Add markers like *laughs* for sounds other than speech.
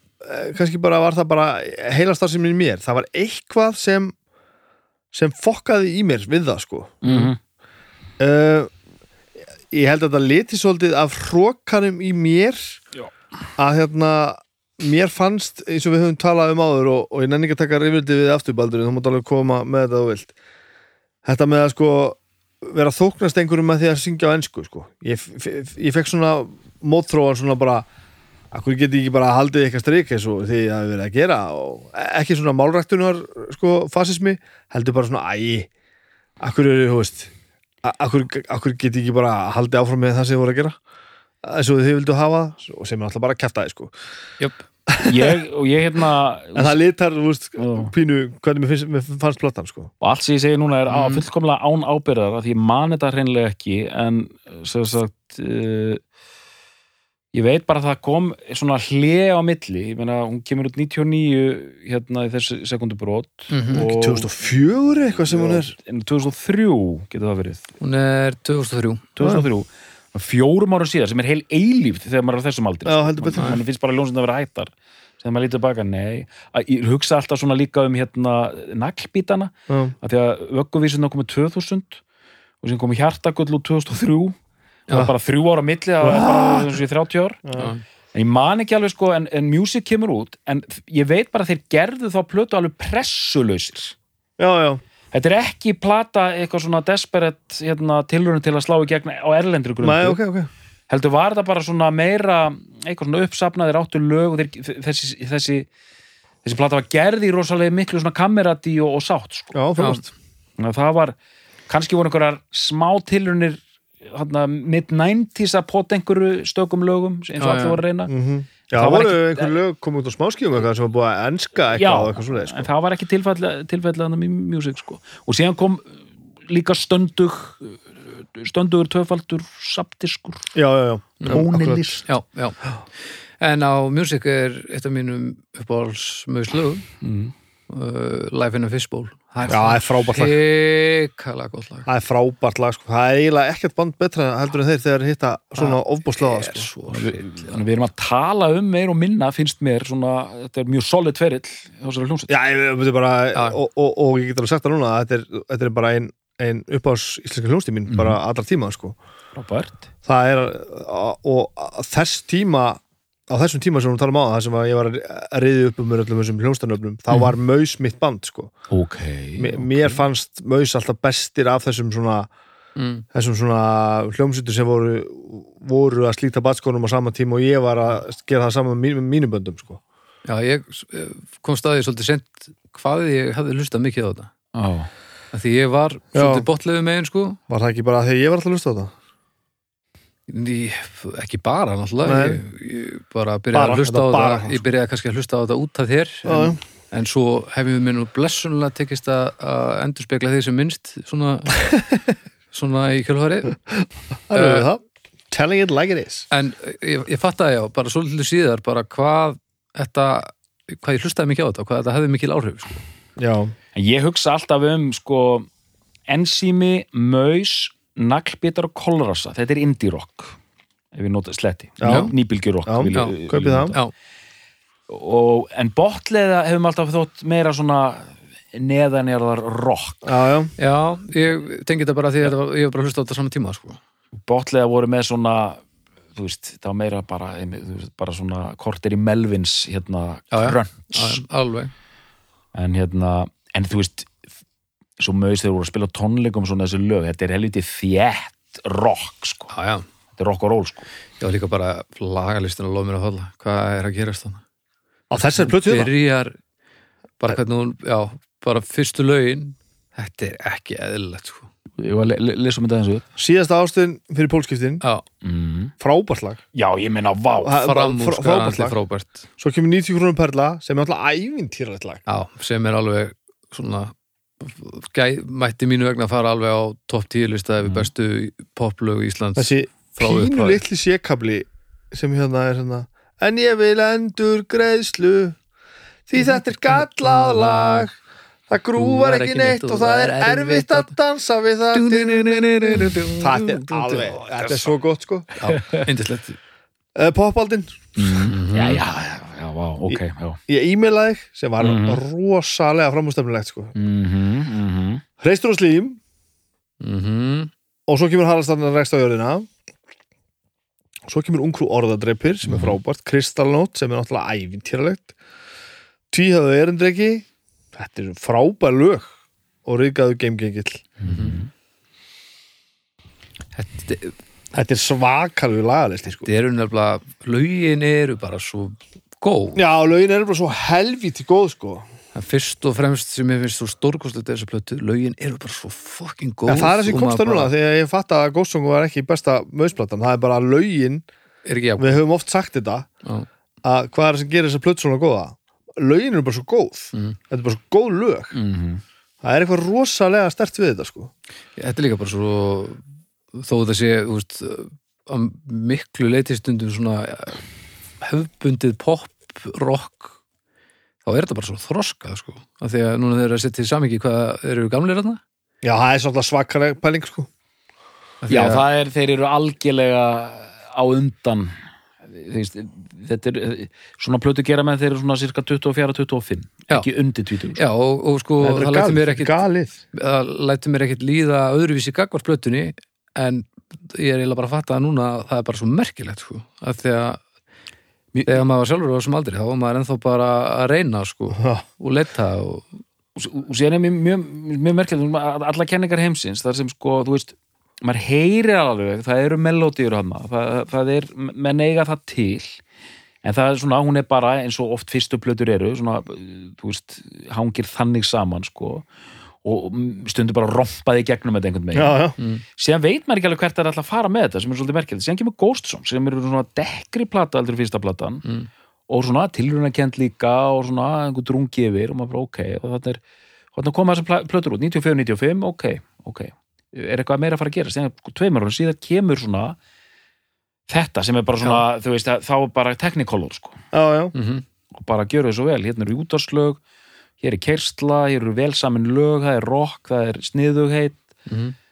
eh, kannski bara var það bara heilastar sem í mér, það var eitthvað sem sem fokkaði í mér við það sko uh, ég held að þetta liti svolítið af hrókanum í mér Já. að hérna mér fannst, eins og við höfum talað um áður og, og ég nenni ekki að taka rifrildi við afturbaldur þú mátt alveg koma með þetta og vilt þetta með að sko vera að þóknast einhverjum með því að syngja á ensku sko. ég, f- f- ég fekk svona mótþróan svona bara akkur geti ekki bara haldið eitthvað streik eins og því að við verið að gera og e- ekki svona málræktunar sko fasismi heldur bara svona æ akkur eru, þú veist a- akkur, akkur geti ekki bara haldið áfram með það sem þið voru að gera eins og þið vildu hafa það, og sem er alltaf bara að kæfta þið sko Jöp. ég, og ég hérna en það litar, þú veist, Já. pínu hvernig mér, finnst, mér fannst platan sko og allt sem ég segi núna er Mm. mm. fullkomlega án ábyrðar af því ég man þetta hreinlega ekki en sem sagt uh, ég veit bara að það kom svona hlið á milli ég meina hún kemur út 99 hérna í þessu sekundubrót Mhm. og 2004 eitthvað sem hún er en 2003 getur það verið Hún er 2003 2003 fjórum árum síðar sem er heil eilíft þegar maður er á þessum aldri Já, heldur betur. mann finnst bara ljónsinn að vera hættar þegar maður lítur baka, nei Að- ég hugsa alltaf svona líka um hérna naglbítana Já. að því að vögguvísuna komið 2000 og sem komið hjartagull úr 2003 það var bara þrjú ára milli það var bara eins og ég 30 ár Já. en ég man ekki alveg sko en, en music kemur út en ég veit bara að þeir gerðu þá plötu alveg pressulausir já, já, þetta er ekki plata eitthvað svona desperate hérna, tilrunum til að slá í gegn á erlendri grundu Nei, ok, ok heldur var það bara svona meira eitthvað svona uppsafnaðir áttu lög og þeir, þessi, þessi þessi plata var gerð í rosalega miklu svona kamerati og, og sátt sko já, fyrst Þannig að það var, kannski voru einhverjar smá tilrunir mid-90s að pota einhverju stökum lögum eins og Já, allir já. voru að reyna Mhm. Já, Það það var voru ekki- einhver lög komið út á smáskífum eitthvað sem var búið að enska Já, eitthvað og eitthvað svoleiðis en sko. það var ekki tilfæðlega í music sko. og síðan kom uh, líka stöndug uh, stöndugur töfaldur saptiskur, Já, já, já tónilist já, já. En á Music er eitt af mínum uppáhalsmauðslögum Mm. uh, Life in a Fishbowl Það Já, það er frábært lag Hikalega gott lag Það er frábært lag, sko Það er eiginlega ekkert band betra heldur en þeir þegar þeir hitta svona ofbúslega, er sko svo Þannig að við erum að tala um meir og minna finnst mér svona, þetta er mjög solid ferill þessari hljómsveit Já, ég ég veit bara Já. og, og, og ég get alveg sagt það núna að þetta er, þetta er bara ein, ein uppáhás íslenska hljónstí mín bara allra tíma, sko Robert, það er og þess tíma á þessum tíma sem við talum á það sem að ég var að riði upp um mér öllum þessum hljónstanöfnum þá var Maus mitt band sko ok M mér fannst Maus alltaf bestir af þessum svona mm. þessum svona hljómsutur sem voru voru að slíta batskónum á sama tíma og ég var að gera það saman með mín- mínum böndum sko Já, ég eh, kom staðið svolítið sent hvað ég hafði hlustað mikið á þetta Já. Af Því ég var Já. svolítið botleðu megin sko var það ekki bara þegar ég var alltaf að lusta á þetta Ný, ekki bara náttúrulega Nei. ég, ég bara byrjaði Bara, að hlusta á þetta bara, þetta ég byrjaði kannski að hlusta á þetta út af þér Já, en, en svo hefum við minn og blessunlega tekist að, að endurspegla því sem minnst *laughs* svona, svona í kjölfari það eru það uh, telling it like it is en ég, ég fatt að já, bara svolítið síðar bara hvað þetta hvað ég hlustaði mikið á þetta, hvað þetta hefði mikil áhrif sko. já, En ég hugsa alltaf um sko ensími, maus, naglbitar og kolrasa. Þetta er indie rock ef ég nota sletti. Já. Nýbylgjur rock. Já, já, kaupið það. já, Og, en botleða hefum alltaf þótt meira svona neðanjarðar rock. já, já, já, ég tengi þetta bara því að þetta var- ég var bara að hlusta á þetta saman tíma sko. Botleða voru með svona þú veist, það var meira bara, einmi- þú veist, bara svona kortir í Melvins hérna Já, já. crunch. Al- alveg en hérna, en þú veist svo maus þeir voru að spila á tónleikum svona þessi lög, þetta er helviti þjætt rock sko, já, já. þetta er rock og roll sko ég var líka bara lagalistin að lofa mér að holla hvað er að gerast þannig á þessar plötu hérna byrjar bara hvernig hún, já, bara fyrstu lögin þetta er ekki eðlilegt sko. ég var að lesa um þetta eins og síðasta ástun fyrir pólskiptin já, mm. frábært lag já, ég meina, vá Það er bara frá- frábært framúrskarandi lag. frábært svo kemur 90 krónum perla sem er alltaf ævintýralegt lag já, sem er alveg svona gæ, mætti mínu vegna að fara alveg á topp 10 lista yfir bestu poplög Íslands Mhm. þessi Frá pínu upphafi. litli sékabli sem hérna er hérna en ég vil endur greiðslu því þetta er gallað lag það grúvar ekki neitt og það er erfitt að dansa við það það er alveg, þetta er svo gott sko já, indislegt Eh, Popaldin, já, já, já, já, vá, ok já. ég e-mailaði þig sem var Mhm. rosalega framústemnilegt sko Mm -hmm, mm -hmm. hreistur og slím mhm, og svo kemur Haraldstarnar rekst á jörðina svo kemur ungfrú orðadreipir sem Mhm. er frábært, kristallnót sem er náttúrulega ævintýralegt tvíhæðu erindreki þetta er frábær lög og ríkaðu geimgengill þetta, þetta er svakalegu lagalisti sko. þetta eru nefnilega, lögin eru bara svo góð já, lögin er bara svo helvíti góð sko. Það fyrst og fremst sem ég finnst svo stórkostlegt þessu plötu, lögin eru bara svo fucking góð en það er þessi og komst maður það núna um bara- þegar ég fatt að Góðsung var ekki besta möðsplatan, það er bara lögin er ekki jafn við höfum oft sagt þetta Já. að hvað er það sem gerir þessa plötu svona góða lögin eru bara svo góð Mhm. þetta er bara svo góð lög Mm-hmm. það er eitthvað rosalega stert við þetta sko. Þetta er líka bara svo þó það sé, þú veist að miklu leitistundum svona eh, hefbundið pop, rock þá er þetta bara svo þroskað sko, af því að núna þeir eru að setja í samingi hvað eru gamlir þarna já, það er svolítið svakalega pæling sko. Af því Já, að- það er, þeir eru algjörlega á undan Þú veist, þetta er svona plötu gera með þeir eru svona cirka 24-25 Já. ekki undir 20 Já, og, og sko, Þetta er það lætur galið, mér ekkit galið. það lætur mér ekkit líða öðruvísi gagvart plötunni, en ég er eiginlega bara að fatta að núna að það er bara svo merkilegt sko, af því að Mér- þegar maður var sjálfur á þessum aldri, þá var maður ennþá bara að reyna sko, Já. og leta og og, og sér er mér mjög, mjög merkilegt að allar kenningar heimsins þar sem sko, þú veist maður heyrir alveg, það eru melodíur hann það, það er, menn eiga það til en það er svona, hún er bara eins og oft fyrstu plötur eru svona, uh, þú veist, hangir þannig saman sko, og mm, stundum bara rompaði gegnum þetta einhvern veginn já, já. Mm. síðan veit maður ekki alveg hvert það er alltaf að fara með þetta sem er svolítið merkilegt, síðan kemur Ghost Song sem eru svona dekkri plata heldur en fyrsta platan Mm. og svona tilrunarkend líka og svona einhver drungi yfir og maður bara ok og þannig er, þannig koma þessar pla- plötur út 94-95, ok, ok er eitthvað meira að fara að gera, síðan sko, tveimur árum síðan kemur svona þetta sem er bara svona, þú veist, þá er bara teknikolor sko já, já. mm og bara gjöru þið svo vel, hérna eru jútarslög hér er kersla, hér eru velsamin lög það er rock, það er sniðugheit Mhm.